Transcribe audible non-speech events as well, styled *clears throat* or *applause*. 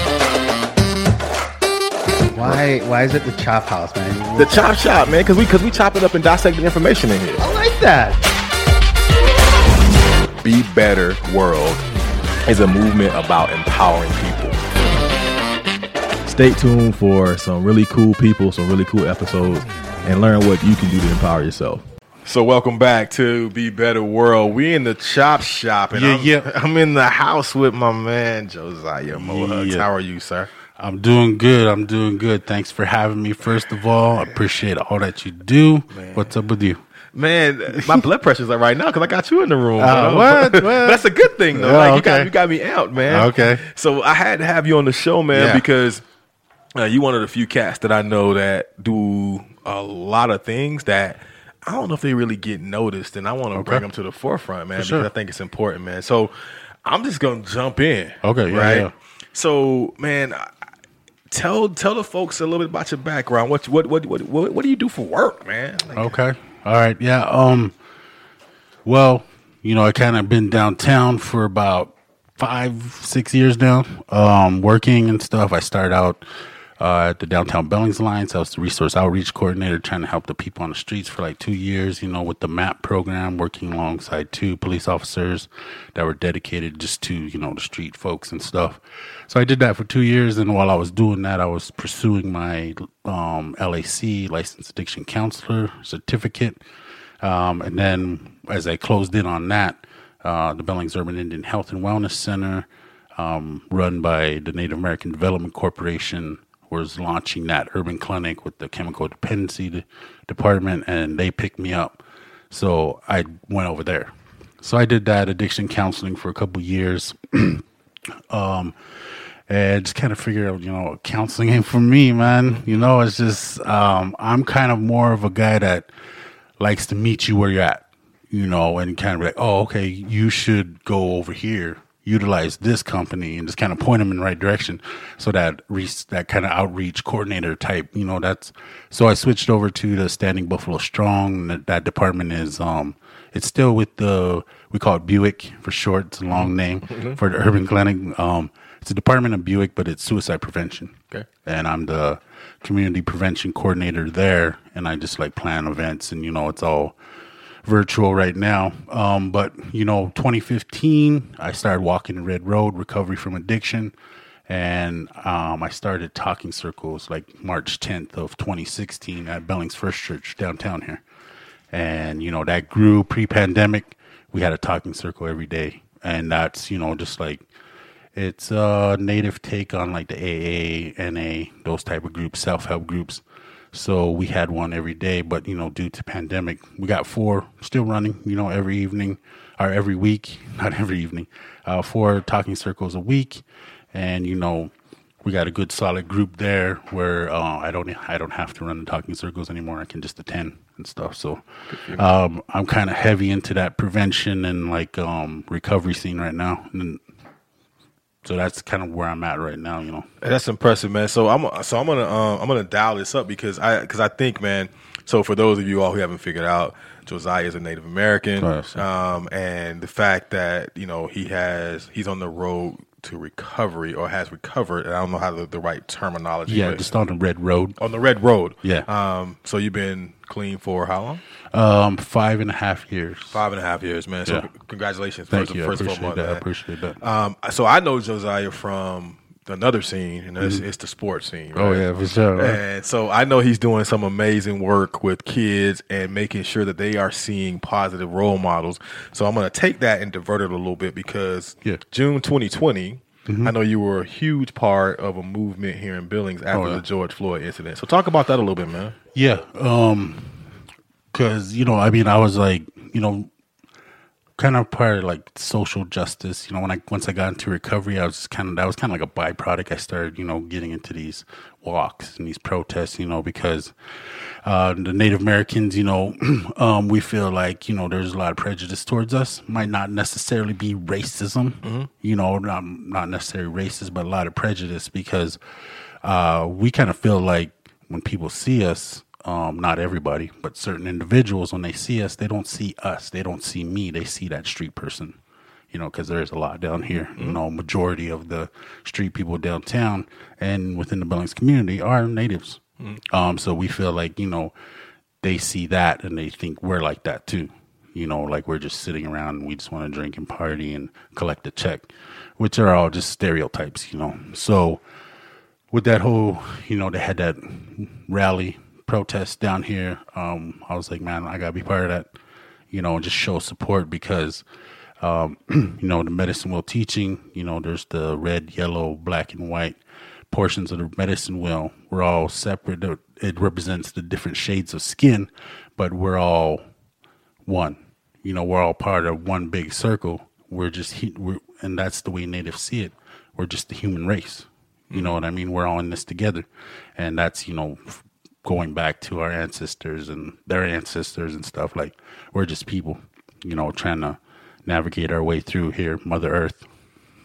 Why? Why is it the chop house, man? The Chop Shop, man, because we because we chop it up and dissect the information in here. I like that. Be Better World is a movement about empowering people. Stay tuned for some really cool people, some really cool episodes, and learn what you can do to empower yourself. So welcome back to Be Better World. We in the chop shop, and Yeah, I'm, yeah. I'm in the house with my man Josiah Mohugs. Yeah. How are you, sir? I'm doing good. I'm doing good. Thanks for having me. First of all, I appreciate all that you do. What's up with you? Man, my blood pressure's up right now because I got you in the room. Uh, what? *laughs* What? that's a good thing though. Yeah, like you got okay. you got me out, man. Okay. So I had to have you on the show, man, Yeah. because uh, you one of the few cats that I know that do a lot of things that I don't know if they really get noticed, and I want to bring them to the forefront, man, because sure. I think it's important, man. So I'm just gonna jump in. Okay, yeah, right. yeah. So, man. Tell tell the folks a little bit about your background. What what what what what, what do you do for work, man? Like, Okay. All right. Yeah. Um. Well, you know, I kind of been downtown for about five, six years now, um, working and stuff. I started out uh, at the Downtown Billings Alliance. I was the resource outreach coordinator, trying to help the people on the streets for like two years. You know, with the MAP program, working alongside two police officers that were dedicated just to you know the street folks and stuff. So I did that for two years, and while I was doing that, I was pursuing my um, LAC licensed addiction counselor certificate. Um, and then as I closed in on that, uh, the Billings Urban Indian Health and Wellness Center, um, run by the Native American Development Corporation, was launching that urban clinic with the chemical dependency de- department, and they picked me up. So I went over there. So I did that addiction counseling for a couple years. *clears throat* Um, and just kind of figured out, you know, counseling ain't for me, man. You know, it's just um, I'm kind of more of a guy that likes to meet you where you're at, you know, and kind of like, oh, okay, you should go over here, utilize this company, and just kind of point them in the right direction. So that re- that kind of outreach coordinator type, you know, that's so I switched over to the Standing Buffalo Strong. That, that department is um, it's still with the we call it Buick for short. It's a long name for the urban clinic. Um, it's a department of Buick, but it's suicide prevention Okay. and I'm the community prevention coordinator there. And I just like plan events, and you know, it's all virtual right now. Um, but you know, 2015, I started walking the Red Road, recovery from addiction, and um, I started talking circles like March 10th of 2016 at Billings First Church downtown here. And you know, that grew pre-pandemic. We had a talking circle every day, and that's you know just like it's a native take on like the AA, NA, those type of groups, self help groups. So we had one every day, but you know, due to pandemic, we got four still running. You know, every evening or every week, *laughs* not every evening, uh, four talking circles a week, and you know, we got a good solid group there where uh, I don't I don't have to run the talking circles anymore. I can just attend and stuff. So um, I'm kind of heavy into that prevention and like um, recovery scene right now, and so that's kind of where I'm at right now. You know. That's impressive, man. So I'm so I'm gonna um, I'm gonna dial this up because I because I think, man. So for those of you all who haven't figured out, Josiah is a Native American, um, and the fact that you know he has he's on the road to recovery or has recovered. And I don't know how the, the right terminology. Yeah, just on the red road. on the red road. Yeah. Um. So you've been clean for how long? Um, five and a half years. Five and a half years, man. So Yeah. congratulations. Thank first, you. I appreciate that. I appreciate that. Um, so I know Josiah from another scene, and it's, it's the sports scene. oh yeah, for sure. right? And so I know he's doing some amazing work with kids and making sure that they are seeing positive role models. So I'm going to take that and divert it a little bit because Yeah. Mm-hmm. June 2020, I know you were a huge part of a movement here in Billings after Oh, yeah. the George Floyd incident. So talk about that a little bit, man. Yeah, um, cause you know, I mean, I was like, you know, kind of part of like social justice. You know, when I once I got into recovery, I was just kind of that was kind of like a byproduct. I started, you know, getting into these walks and these protests. You know, because uh, the Native Americans, you know, *clears throat* um, we feel like you know there's a lot of prejudice towards us. Might not necessarily be racism, you know, not not necessarily racist, but a lot of prejudice because uh, we kind of feel like when people see us um, not everybody, but certain individuals, when they see us, they don't see us. They don't see me. They see that street person, you know, because there's a lot down here. You know, majority of the street people downtown and within the Billings community are natives. Um, so we feel like, you know, they see that and they think we're like that too. You know, like we're just sitting around and we just want to drink and party and collect a check, which are all just stereotypes, you know. So with that whole, you know, they had that rally protest down here. Um, I was like, man, I gotta be part of that, you know, and just show support because, um, *clears throat* you know, the medicine wheel teaching, you know, there's the red, yellow, black, and white portions of the medicine wheel. We're all separate. It represents the different shades of skin, but we're all one. You know, we're all part of one big circle. We're just, he- we're, and that's the way natives see it. We're just the human race. You know what I mean? We're all in this together, and that's you know going back to our ancestors and their ancestors and stuff. Like we're just people, you know, trying to navigate our way through here, Mother Earth.